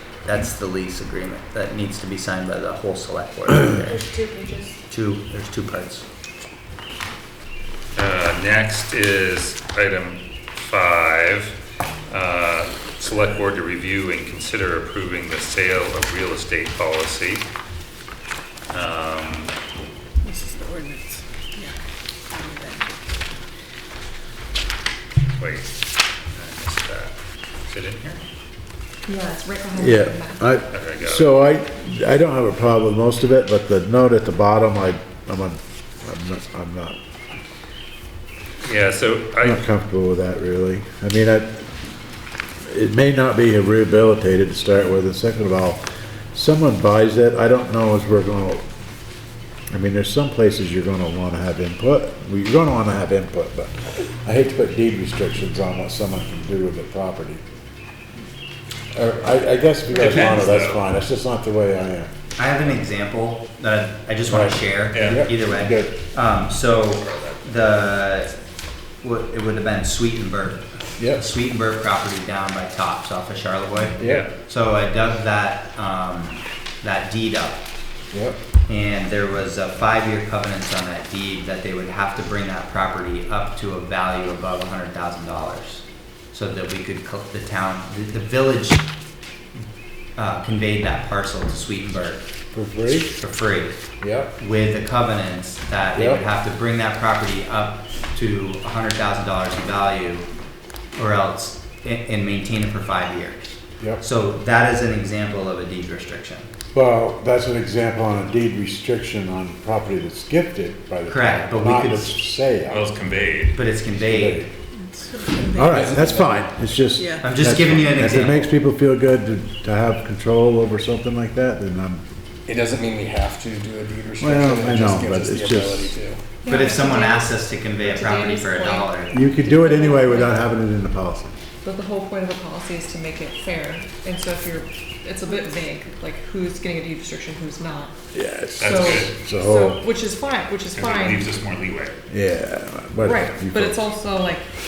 That's the lease agreement that needs to be signed by the whole select board. There's There's two pages. two, there's two parts. Uh, next is item five, uh, select board to review and consider approving the sale of real estate policy. Um, This is the ordinance. Yeah. Wait, I missed that. Is it in here? Yeah, it's right behind. Yeah, the Okay, got I, it. so I, I don't have a problem with most of it, but the note at the bottom, I, I'm, un- I'm not, I'm not, Yeah, so I'm not I, comfortable with that really. I mean, I, it may not be rehabilitated to start with, and second of all, someone buys it, I don't know if we're gonna, I mean, there's some places you're gonna wanna have input, we are gonna wanna have input, but I hate to put deed restrictions on what someone can do with their property. Or, I, I guess if you guys want Depends, it, that's though. fine, that's just not the way I am. I have an example that I just want to share. Yeah. Yep, Either way. good. Um, so the, what, it would have been Sweetenburg. Yep. Sweetenburg property down by Tops off of Charlevoix. yeah, So I dug that, um, that deed up. Yep, And there was a five-year covenant on that deed that they would have to bring that property up to a value above hundred thousand dollars. So that we could, co- the town, the, the village, uh, conveyed that parcel to Sweetenburg for free, for free yep. with the covenants that they would Yep. have to bring that property up to hundred thousand dollars in value or else, and, and maintain it for five years. Yep. So that is an example of a deed restriction. Well, that's an example on a deed restriction on property that's gifted by the. Correct, town, but we not could- that's well, sale. it's conveyed. But it's conveyed All right, that's fine, it's just. Yeah. I'm just that's giving you an fine. If it example. makes people feel good to, to have control over something like that, then I'm, It doesn't mean we have to do a deed restriction. Well, I It know, just gives but us it's the just- ability to. But if Yeah, someone to Dan- asks us to convey a to property Danny's for a point. dollar, you could do it anyway without having it in the policy. But the whole point of a policy is to make it fair, and so if you're, it's a bit vague, like who's getting a deed restriction, who's not. Yes. That's So- good. So- So, which is fine, which is 'cause it leaves fine, us more leeway. Yeah. what- right, you but it's folks. also like,